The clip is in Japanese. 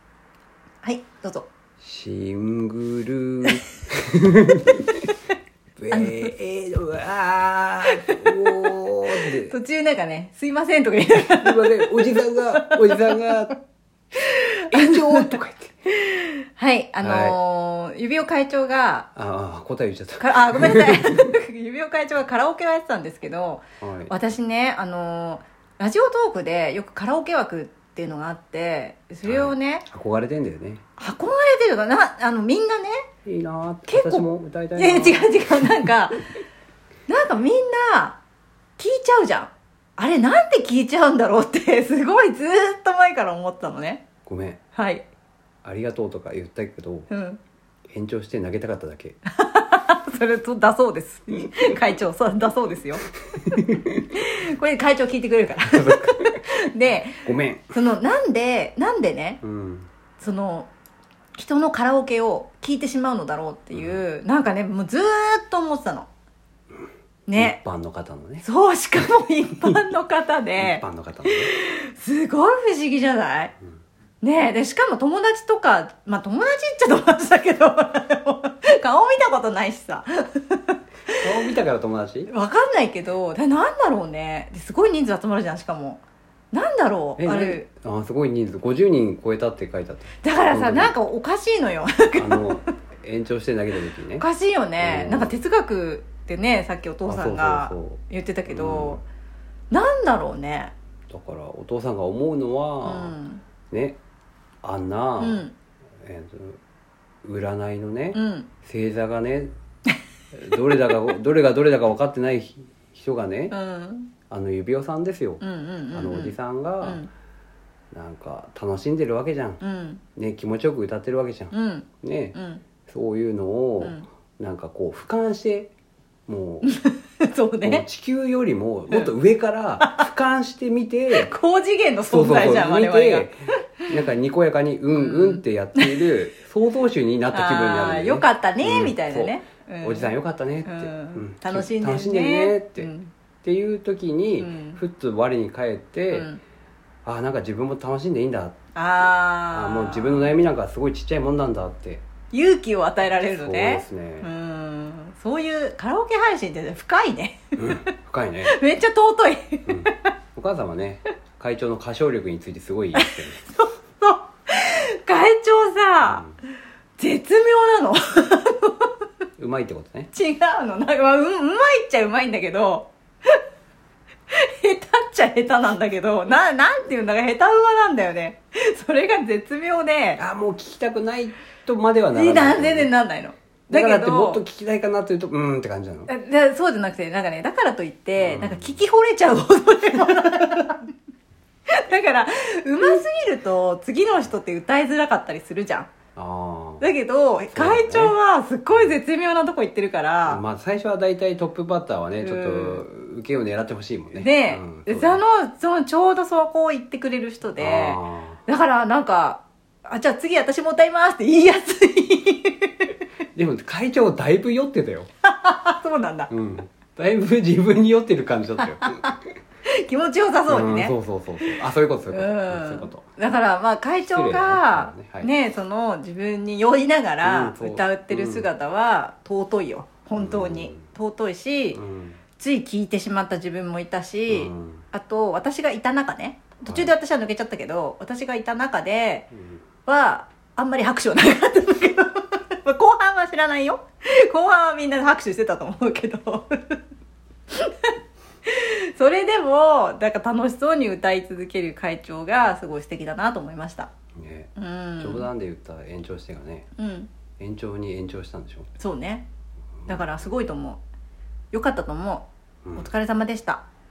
はい、どうぞ。シングルベーワー途中なんかね、すいませんとか言って、ドすいませんおじさんがおじさんが炎上とか言って はい、あのー指を会長が、ああ答え言っちゃっかあ、ごめんなさい。 指を会長がカラオケをやってたんですけど、たはい私ね、あのーラジオトークでよくカラオケ枠っていうのがあって、それをね、憧れてんだよね運ばれてるのかな、あの、みんなね、いいなって結構私も歌いたいいなやいや違う違うなんかなんかみんな聞いちゃうじゃんあれなんで聞いちゃうんだろうってすごいずーっと前から思ってたのねごめんはいありがとうとか言ったけどうん 延長して投げたかっただけあそれとだそうです 会長そうだそうです よこれ会長聞いてくれるからでごめんそのなんでなんでねうんその人のカラオケを聞いてしまうのだろうっていう、なんかねもうずーっと思ってたのね、一般の方のねそうしかも一般の方一で般の方のねすごい不思議じゃない、ねえでしかも友達とかまあ友達っちゃ友達だけど 顔見たことないしさ顔見たから友達わかんないけどだなんだろうねですごい人数集まるじゃんしかもなんだろうえあれあすごい人数50人超えたって書いてあっただから本さ当になんかおかしいのよ あの延長して投げた時にねおかしいよねうんなんか哲学ってねさっきお父さんあがそうそうそう言ってたけどなんだろうねだからお父さんが思うのうは、んねあんな、うんえーと占いのね、うん星座がねどれだか どれがどれだか分かってないひ人がね、うんあの指輪さんですよ、うんうんうんあのおじさんうが、んなんか楽しんでるわけじゃん、うんね、気持ちよく歌ってるわけじゃん、うんねう、んそういうのを、うんなんかこう俯瞰してもうそうも うね地球よりももっと上から俯瞰してみ て高次元のそう存そう在じゃんそう我見々がてなんかにこやかにうんうんってやってい る創造主になった気分になるあんだーよねよかったねうんみたいなねうおじさんよかったねって、うんうん楽しんでるね楽しんでるねって、うっんていう時に、うんふっと我に返って、うんああなんか自分も楽しんでいいんだああああもう自分の悩みなんかすごいちっちゃいもんなんだって勇気を与えられるそのうでねすねう、んそういうカラオケ配信って深いねうん深いね、めっちゃ尊いうんお母さんはね会長の歌唱力についてすごい言ってる、会長さ絶妙なのうんうまいってことね違うのなんかまあううまいっちゃうまいんだけど 下手っちゃ下手なんだけどななんていうんだか下手馬なんだよねそれが絶妙でああもう聞きたくないとまではならいいな、ない全然なんないのだかだらっけてどもっと聞きたいかなというとうーんって感じなのだだそうじゃなくてなんかねだからといって、うんなんか聞き惚れちゃうほどでもない だからうますぎると次の人って歌いづらかったりするじゃんあだけど会長はすっごい絶妙なとこ行ってるかあら、まあ最初は大体トップバッターはねちょっとう受けを狙ってほしいもんねで、うんでそうそだねのそのちょうどそこを行ってくれる人であだからなんかあじゃあ次私も歌いますって言いやすいーでも会長だいぶ酔ってたよ、あそうなんだ、うん、だいぶ自分に酔ってる感じだったよ気持ちよさ そうにね、んそうそうそうそうあそういうことそうういうこと、そういうこんと、だからまあ会長が失礼な話だねねその自分に酔いながらうんそう歌ってる姿は尊いよ本当に、尊いし、うんつい聞いてしまった自分もいたし、うんあと私がいた中ね途中で私は抜けちゃったけど、私がいた中でうんはあんまり拍手はなかったんだけど まあ後半は知らないよ 後半はみんな拍手してたと思うけど それでもなんか楽しそうに歌い続ける会長がすごい素敵だなと思いましたねうん冗談で言った延長してがねうん延長に延長したんでしょ、そうねだからすごいと思うよかったと思う、うんおお疲れ様でした